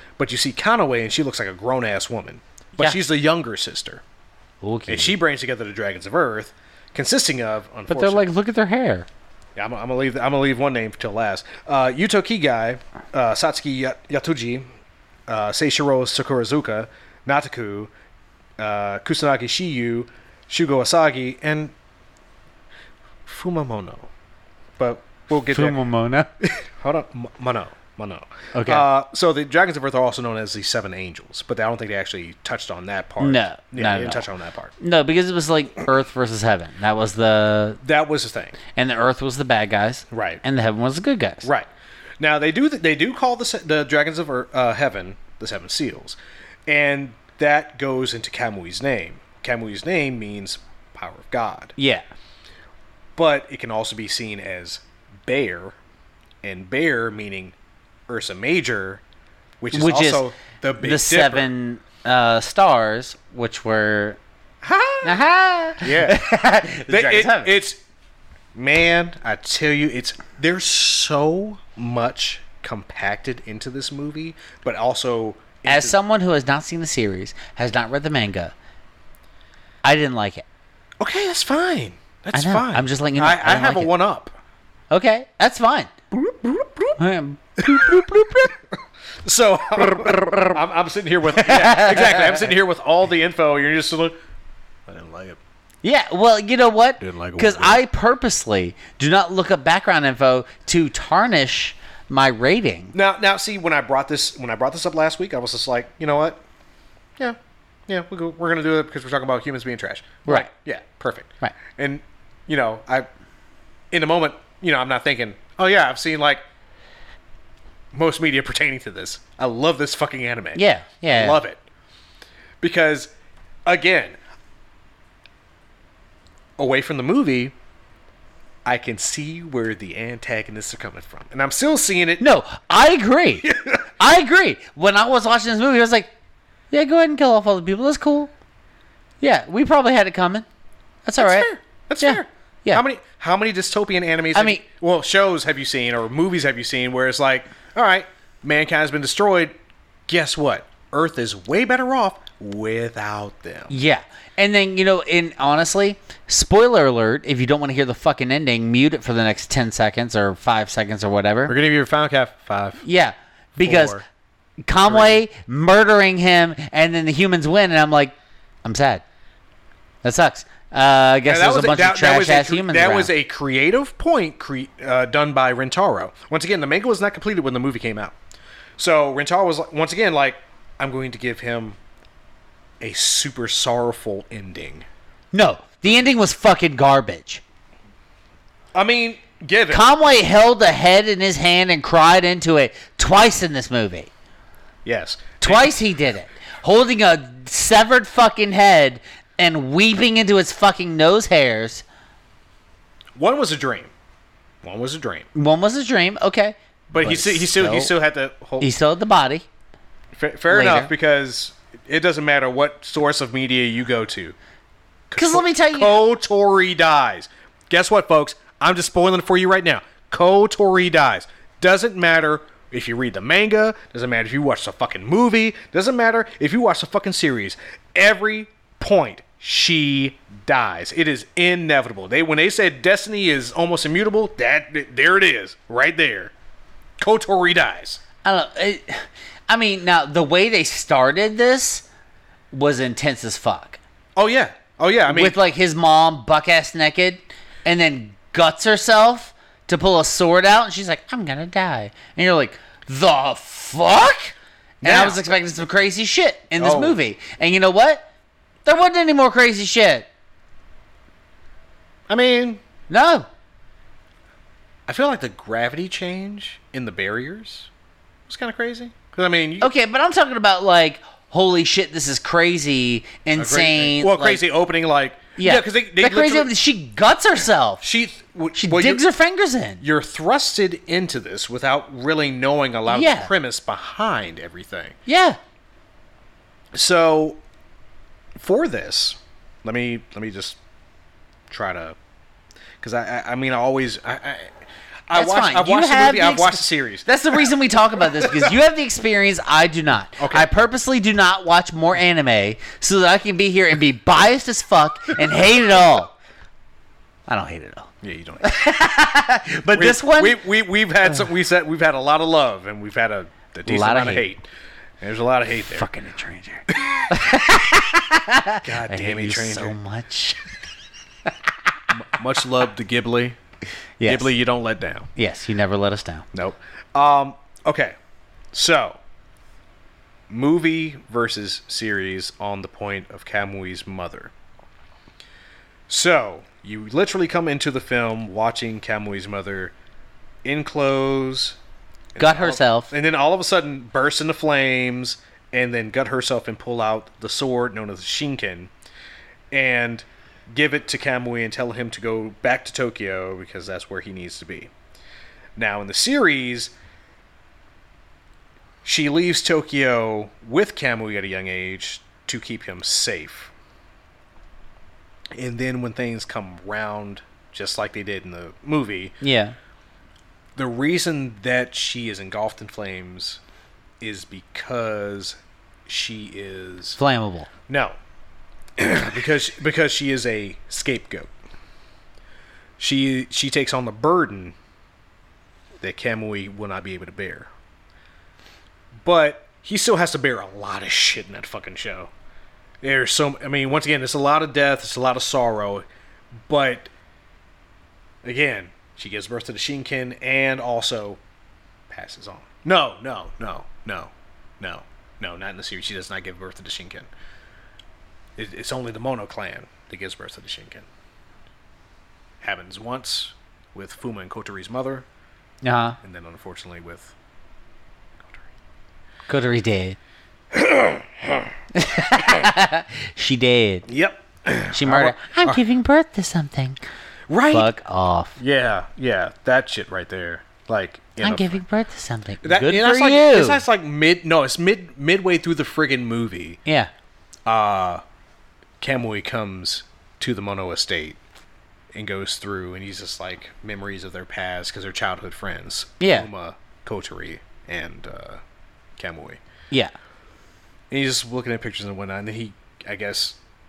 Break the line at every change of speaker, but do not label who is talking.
But you see Kanaway, and she looks like a grown ass woman. But
Yeah.
she's the younger sister,
Okay.
and she brings together the dragons of Earth, consisting of unfortunately,
but they're like, look at their hair.
Yeah, I'm, I'm gonna leave. I'm gonna leave one name till last. Uh, Yuto Kigai, uh, Satsuki Ya- Yatuji, uh, Seishiro Sakurazuka, Nataku, uh, Kusanagi Shiyu, Shugo Asagi, and Fumamono. But we'll get there.
Fumamona.
Hold on, M- Mono, Mono.
Okay.
Uh, so the Dragons of Earth are also known as the Seven Angels, but I don't think they actually touched on that part.
No,
yeah,
not
they
at
didn't touch
all.
on that part.
no, because it was like Earth versus Heaven. That was the
That was the thing.
and the Earth was the bad guys,
Right.
And the Heaven was the good guys,
Right. Now they do they do call the se- the dragons of Ear- uh, heaven the seven seals, and that goes into Kamui's name. Kamui's name means power of God,
Yeah.
but it can also be seen as bear, and bear meaning Ursa Major, which is
Which
also
is
the Big
the seven uh, stars, which were
Dipper.
aha.
yeah, They-
Dragons
it-
have it.
it's man, I tell you, it's there's so much compacted into this movie, but also
As someone who has not seen the series, has not read the manga, I didn't like it.
Okay, that's fine. That's
know.
fine.
I'm just letting you know,
I,
I
I,
don't
have
like
a
it.
one up.
Okay, that's fine. Um, bloop, bloop, bloop, bloop.
So I'm, I'm sitting here with yeah, exactly. I'm sitting here with all the info. You're just like, I didn't like it.
yeah, well, you know what?
Didn't like it
Because
one bit.
I purposely do not look up background info to tarnish my rating.
Now, now, see when I brought this when I brought this up last week, I was just like, you know what? Yeah, yeah, we go, we're gonna do it because we're talking about humans being trash.
Right.
Yeah, perfect.
Right.
And you know, I in the moment, you know, I'm not thinking, oh yeah, I've seen like most media pertaining to this. I love this fucking anime.
Yeah, yeah.
love it because again away from the movie i can see where the antagonists are coming from and i'm still seeing it
No, I agree. I agree. When I was watching this movie, I was like, yeah, go ahead and kill off all the people. That's cool. Yeah, we probably had it coming. That's all right.
fair. that's
Yeah.
fair
Yeah.
how many how many dystopian animes have
mean-
you- well shows have you seen or movies have you seen where it's like all right mankind's been destroyed guess what earth is way better off without them
Yeah. And then, you know, and honestly, spoiler alert, if you don't want to hear the fucking ending, mute it for the next 10 seconds or 5 seconds or
we're
whatever.
gonna give you a final cap five
Yeah. Because
Four,
Conway murdering him and then the humans win and I'm like, I'm sad. That sucks. Uh, I guess
Yeah,
there's a bunch of trash ass
cre-
humans
That
around.
was a creative point cre- uh, done by Rentaro. Once again, the manga was not completed when the movie came out. So Rentaro was like- once again like, I'm going to give him a super sorrowful ending.
no, the ending was fucking garbage.
I mean, give it.
Conway held a head in his hand and cried into it twice in this movie.
yes.
Twice he did it, holding a severed fucking head and weeping into his fucking nose hairs.
One was a dream. One was a dream.
One was a dream, okay.
But, he, still, he still he still had to hold
he still had the body.
fa- fair
later.
enough because it doesn't matter what source of media you go to.
Because let me tell you,
Kotori dies. Guess what, folks? I'm just spoiling it for you right now. Kotori dies. Doesn't matter if you read the manga, doesn't matter if you watch the fucking movie, doesn't matter if you watch the fucking series. Every point she dies. It is inevitable. They when they said destiny is almost immutable, that there it is, right there. Kotori dies.
I don't. know, It, I mean, now the way they started this was intense as fuck.
Oh yeah. Oh yeah. I mean
With like his mom buck ass naked, and then guts herself to pull a sword out, and she's like, "I'm gonna die," and you're like, "The fuck!" And I
Yeah.
was expecting some crazy shit in this
Oh.
movie, and you know what? There wasn't any more crazy shit.
I mean
No,
I feel like the gravity change in the barriers was kind of crazy. 'Cause, I mean, you,
okay, but I'm talking about like, holy shit, this is crazy, insane.
well,
like-
crazy opening, like yeah,
Yeah,
because they, they
That crazy.
literally-
She guts herself.
she w-
She
well,
digs
you're,
her fingers in.
You're thrusted into this without really knowing a lot of
Yeah.
the premise behind everything.
Yeah.
So for this, let me let me just try to because I, I I mean I always I I, I
That's
watched
fine.
I've
You
watched the
have
movie
the
I've watched
ex-
the series.
That's the reason we talk about this because you have the experience. I do not.
Okay.
I purposely do not watch more anime so that I can be here and be biased as fuck and hate it all. I don't hate it all.
yeah, you don't.
But
We-
this one,
we we we've had some we said we've had a lot of love and we've had a, a decent
Lot of
amount of hate.
hate.
There's a lot of hate there.
fucking a stranger.
God
I
damn
hate
you,
you
Tranger.
so much.
Much love to Ghibli.
Yes.
Ghibli, you don't let down.
Yes, you never let us down.
Nope. Um, okay. So, movie versus series on the point of Kamui's mother. So, you literally come into the film watching Kamui's mother in clothes,
Gut herself.
and then all of a sudden burst into flames, and then gut herself and pull out the sword known as the Shinken, and give it to Kamui and tell him to go back to Tokyo because that's where he needs to be. Now in the series, she leaves Tokyo with Kamui at a young age to keep him safe. And then when things come round, just like they did in the movie,
Yeah.
the reason that she is engulfed in flames is because she is
Flammable.
no because because she is a scapegoat she she takes on the burden that Kamui will not be able to bear but he still has to bear a lot of shit in that fucking show there's so I mean once again it's a lot of death it's a lot of sorrow but again she gives birth to the Shinken and also passes on no no no no no no not in the series she does not give birth to the Shinken it, it's only the Mono clan that gives birth to the Shinken. Happens once with Fuma and Kotori's mother,
Uh huh.
and then unfortunately with.
Kotori dead. she dead.
Yep.
She murdered. I'm giving birth to something.
Right.
Fuck off.
Yeah, yeah, that shit right there. Like in
I'm
a-
giving birth to something.
That,
Good
and
for
that's like,
you.
It's that's like mid. No, it's mid midway through the friggin' movie.
yeah.
Kamui comes to the Mono estate and goes through, and he's just like memories of their past because they're childhood friends.
Yeah.
Fuma, Kotori, and uh, Kamui.
Yeah.
And he's just looking at pictures and whatnot. And then he, I guess,